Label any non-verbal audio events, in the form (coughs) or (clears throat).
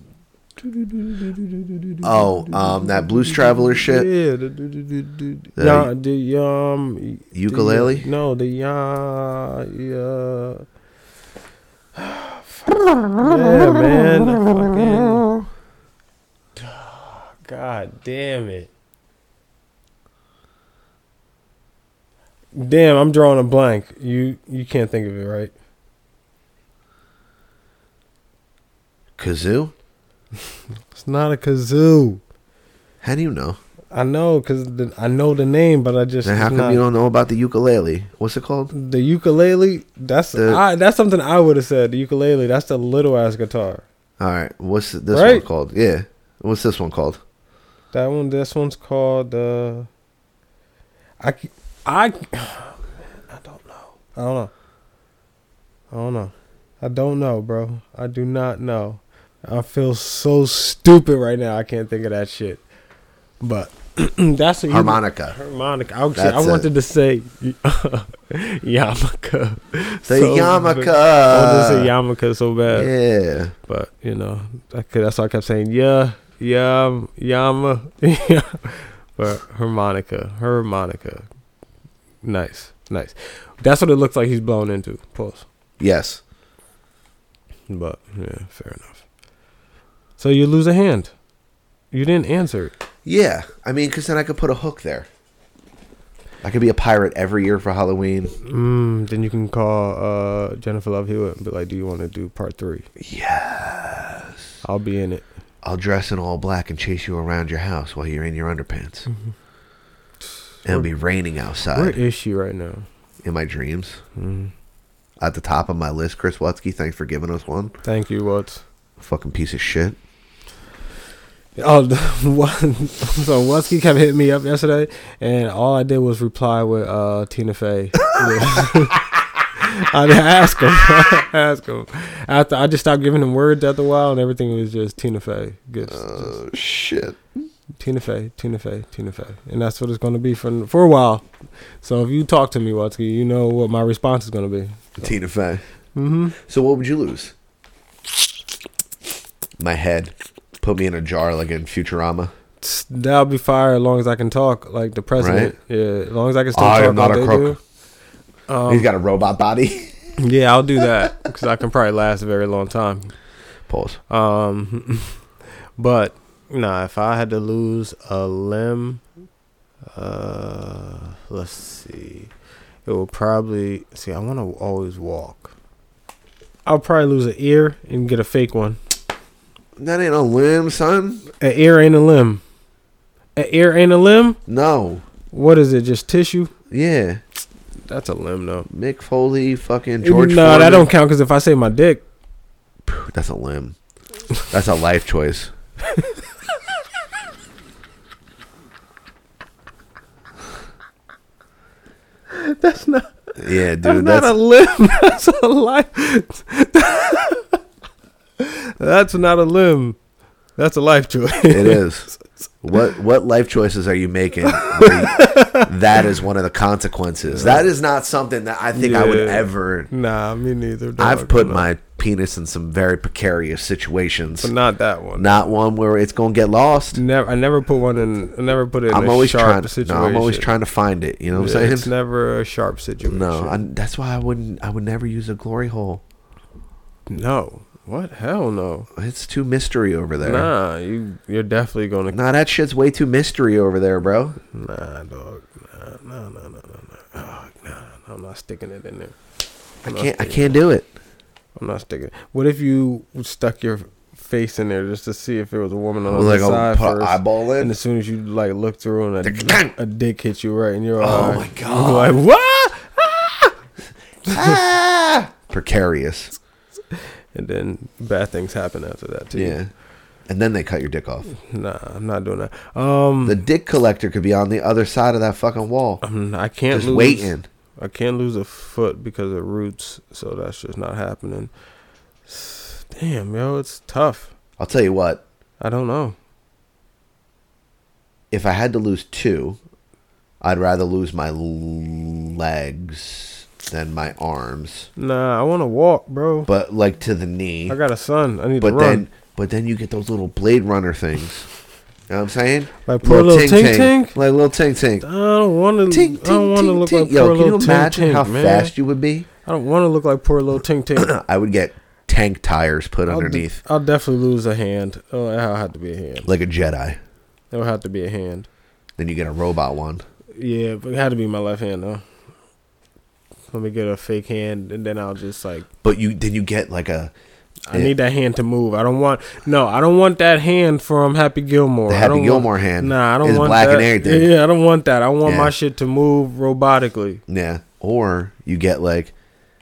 Oh, um, that blues traveler shit. Yeah, the, the, the, the, The- yeah, the um Ukulele? The, no, the yeah, yeah. (sighs) Yeah, man. the fucking- (sighs) God damn it. Damn, I'm drawing a blank. You you can't think of it, right? Kazoo? It's not a kazoo. How do you know? I know cuz I know the name, but I just Then how it's come not- you don't know about the ukulele? What's it called? The ukulele, that's The- I, that's something I would have said. The ukulele, that's the little ass guitar. All right. What's this one Right? called? Yeah. What's this one called? That one, this one's called. Uh, I, c- I, c- (sighs) I don't know. I don't know. I don't know, bro. I do not know. I feel so stupid right now. I can't think of that shit. But (clears throat) that's a Harmonica. Harmonica. I, was- That's I it. wanted to say (laughs) yarmulke. The yarmulke. I wanted to say yarmulke so bad. Uh, Yeah. But you know, I could, that's why I kept saying yeah, yeah, yama, (laughs) yeah. But harmonica, harmonica. Nice, nice. That's what it looks like he's blown into. Pause. Yes. But yeah, fair enough. So you lose a hand. You didn't answer. it. Yeah. I mean, because then I could put a hook there. I could be a pirate every year for Halloween. Mm, then you can call uh, Jennifer Love Hewitt and be like, "Do you want to do part three? Yes. I'll be in it. I'll dress in all black and chase you around your house while you're in your underpants. Mm-hmm. It'll be raining outside. Where is she right now? in my dreams. Mm-hmm. At the top of my list, Chris Watsky, thanks for giving us one. Thank you, Watts. Fucking piece of shit. Oh, (laughs) the one- so Wutsky kept hitting me up yesterday, and all I did was reply with uh, (laughs) Tina Fey. (laughs) I didn't ask him. (laughs) I ask him. After I just stopped giving him words after a while, and everything was just Tina Fey. Just, Uh. oh shit! Tina Fey, Tina Fey, Tina Fey, and that's what it's going to be for for a while. So if you talk to me, Wutsky, you know what my response is going to be. Tina Fey. Mm-hmm. So what would you lose? My head. Put me in a jar like in Futurama. That'll be fire as long as I can talk, like the president. Yeah, as long as I can still I talk. am not like a they crook. do. Um, He's got a robot (laughs) body. Yeah, I'll do that because I can probably last a very long time. Pause. Um, (laughs) but nah, if I had to lose a limb, uh, let's see, it would probably see. I want to always walk. I'll probably lose an ear and get a fake one. That ain't a limb, son. An ear ain't a limb. An ear ain't a limb. No. What is it? Just tissue? Yeah. That's a limb, though. Mick Foley, fucking George. no, that Foreman. don't count because if I say my dick, That's a limb. That's a life choice. that's not. Yeah, dude. That's not a limb. (laughs) That's a life. that's not a limb. That's a life choice. (laughs) It is. What what life choices are you making? where you- that is one of the consequences. That is not something that I think I would Yeah. ever. Nah, me neither. I've dog. put my penis in some very precarious situations. But not that one. Not one where it's gonna get lost. Never. I never put one in. I never put it. In I'm a always sharp trying. Situation. No, I'm always trying to find it. You know what Yeah, I'm It's saying? never a sharp situation. No, I, that's why I wouldn't. I would never use a glory hole. No. What? Hell no. It's too mystery over there. Nah, you you're definitely gonna. Nah, that shit's way too mystery over there, bro. Nah, dog. Nah, nah, nah, nah, nah, nah. Oh, nah. I'm not sticking it in there. I I'm not can't. I sticking can't do it. I'm not sticking. What if you stuck your face in there just to see if it was a woman on the Like other a side pu- first, eyeball in? And as soon as you like look through and a, a dick hit you right, and you're all Oh, my like, God. you're like what? Precarious. And then bad things happen after that too. Yeah. And then they cut your dick off. Nah, I'm not doing that. Um, The dick collector could be on the other side of that fucking wall. I'm- I can't Just lose. waiting. I can't lose a foot because of roots, so that's just not happening. Damn, yo, it's tough. I'll tell you what. I don't know. if I had to lose two, I'd rather lose my legs than my arms. Nah, I want to walk, bro. But like to the knee. I got a son. I need but to run. then but then you get those little Blade Runner things. You know what I'm saying? Like poor little Tink Tink? Like little Tink Tink. I don't want to. I don't want to look like Yo, poor can you little Tink imagine Tink, how man. fast you would be? I don't want to look like poor little (coughs) Tink Tink. I would get tank tires put I'll de- underneath I'll definitely lose a hand. Oh, it'll have to be a hand. like a Jedi. It'll have to be a hand. Then you get a robot one. Yeah, but it had to be my left hand though. Let me get a fake hand, and then I'll just like. But you then you get like a I need that hand to move. I don't want no. I don't want that hand from Happy Gilmore. The I Happy don't Gilmore want, hand Nah, I don't is want black that. and everything. Yeah, I don't want that. I want Yeah. my shit to move robotically. Yeah. Or you get like